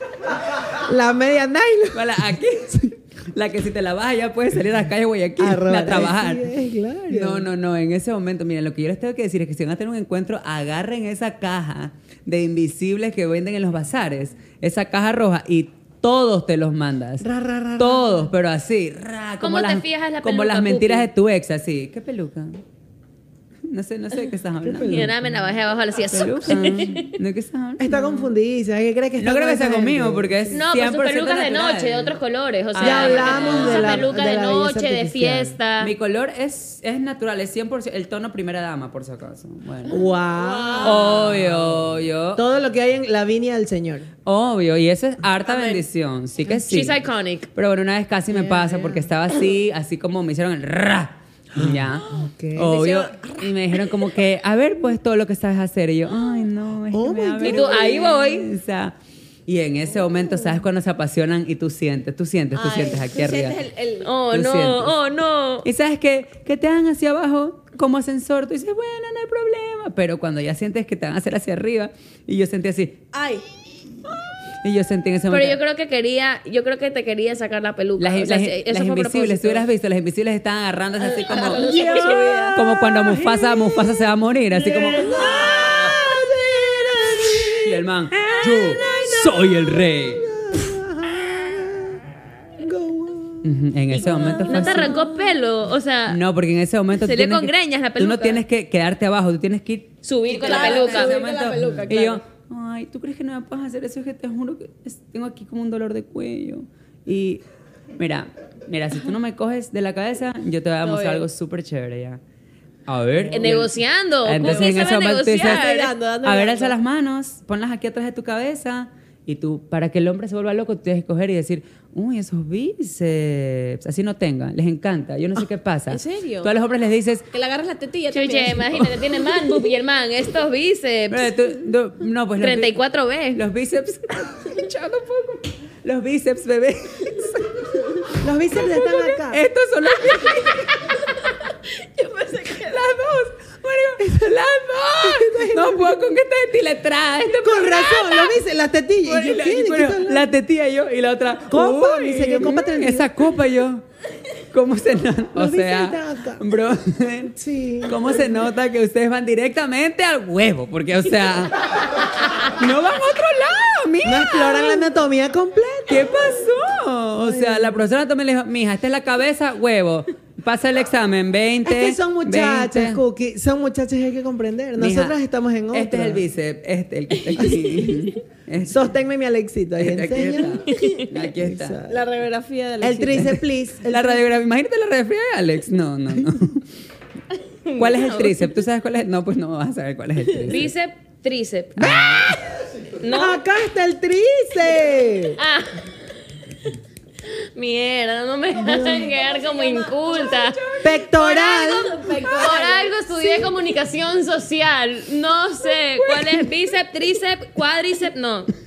La media nylon. Para aquí, la que si te la bajas ya puedes salir a las calles de Guayaquil A robar. a trabajar. Así es, claro. No, no, no, en ese momento, miren, lo que yo les tengo que decir es que si van a tener un encuentro, agarren esa caja de invisibles que venden en los bazares, esa caja roja y todos te los mandas. Ra, ra, ra, ra. todos, pero así, ra, ¿Cómo como te las- fijas la como peluca, las mentiras Pupi? de tu ex, así. ¿Qué peluca? No sé, no sé de qué estás hablando. Y de nada me la bajé abajo, le hacía Peluca. zup. ¿De qué estás hablando? Está confundidísima. ¿Qué crees que está No creo con que esa sea gente? conmigo porque es No, 100% pero son pelucas de natural. noche, de otros colores. O sea, Ya hablamos de esa la- peluca de de, la belleza noche, de artificial. fiesta. Mi color es, es natural, es 100% el tono primera dama, por si acaso. Bueno. Wow. Obvio, obvio. Todo lo que hay en la viña del Señor. Obvio, y eso es harta bendición, sí que sí. She's iconic. Pero bueno, una vez casi me pasa porque estaba así, así como me hicieron el ra. Ya. Obvio. Y me dijeron como que, a ver, pues todo lo que sabes hacer. Y yo, ay, no, es que Oh me my da God. Y tú, ahí voy. vergüenza". Y en ese momento, ¿sabes? Cuando se apasionan y tú sientes, tú sientes, tú sientes aquí arriba. Oh, Lo no, siento. oh, no. Y sabes que, que te dan hacia abajo como ascensor, tú dices, bueno, no hay problema. Pero cuando ya sientes que te van a hacer hacia arriba, y yo sentí así, Ay, y yo sentí en ese Pero momento. yo creo que quería, yo creo que te quería sacar la peluca. Las, O sea, las- sí, eso las fue a invisibles, propósito. Ah, tú hubieras visto, las invisibles estaban agarrándose así como, Yeah. como cuando Mufasa, Mufasa se va a morir, así como. "Ah". Y el man, yo soy el rey. Ujú, En ese momento fue No te así. arrancó pelo, o sea, No, porque en ese momento. tú Se le tienes con que- greñas la Tú peluca. no tienes que quedarte abajo, tú tienes que ir subir con la Claro, peluca. subir con la peluca, y yo, claro. ay, ¿tú crees que no me puedes hacer eso? Es que te juro que es- tengo aquí como un dolor de cuello. Y mira, mira, si tú no me coges de la cabeza, yo te voy a mostrar algo súper chévere ya. A ver. Eh, negociando, ¿cómo que sabe negociar? Dando, dando, a ver, dando. alza las manos, ponlas aquí atrás de tu cabeza. Y tú, para que el hombre se vuelva loco, tú tienes que coger y decir, uy, esos bíceps. Así no tenga, les encanta. Yo no sé qué pasa. ¿en serio? Tú a los hombres les dices, que le agarras la tetilla Chuche, imagínate, tiene man, boob, y el man, estos bíceps. Pero tú- tú- no, pues los bi- 34 veces. Los bíceps. Chao, tampoco. Los bíceps, bebé. Los bíceps están acá. Estos son los Las dos. Marico, las dos. No puedo con que esta destiletrada. Esto Con razón, los bíceps, las tetillas. ¿Y yo, la, ¿qué? ¿De qué bueno, estás hablando? la tetilla y yo y la otra Copa, uy, mm, ni sé qué copa tenía. esa copa y yo cómo se nota o Los sea bíceps de acá. bro Sí. cómo se nota que ustedes van directamente al huevo porque o sea no van a otro lado mira No exploran la anatomía completa. ¿Qué pasó? O sea, la profesora también le dijo, mija, esta es la cabeza, huevo. Pasa el examen, 20. Es que son muchachas, 20. Cookie. Son muchachas y hay que comprender. Mija, Nosotras estamos en otra. Este es el bíceps, este, el que está aquí. Este, Sosténme mi Alexito. Ahí este, aquí enseña. está. Aquí está. Exacto. La radiografía de la El tríceps, please. El- La radiografía, imagínate la radiografía de Alex. No, no, no. ¿Cuál es el tríceps? ¿Tú sabes cuál es? No, pues no vas a saber cuál es el tríceps. Bíceps, tríceps. ¡Ah! No. Acá está el tríceps. Ah. Mierda, no me hagan quedar como inculta. Pectoral. Por algo estudié comunicación social. No sé cuál es bíceps, tríceps, cuádriceps. No,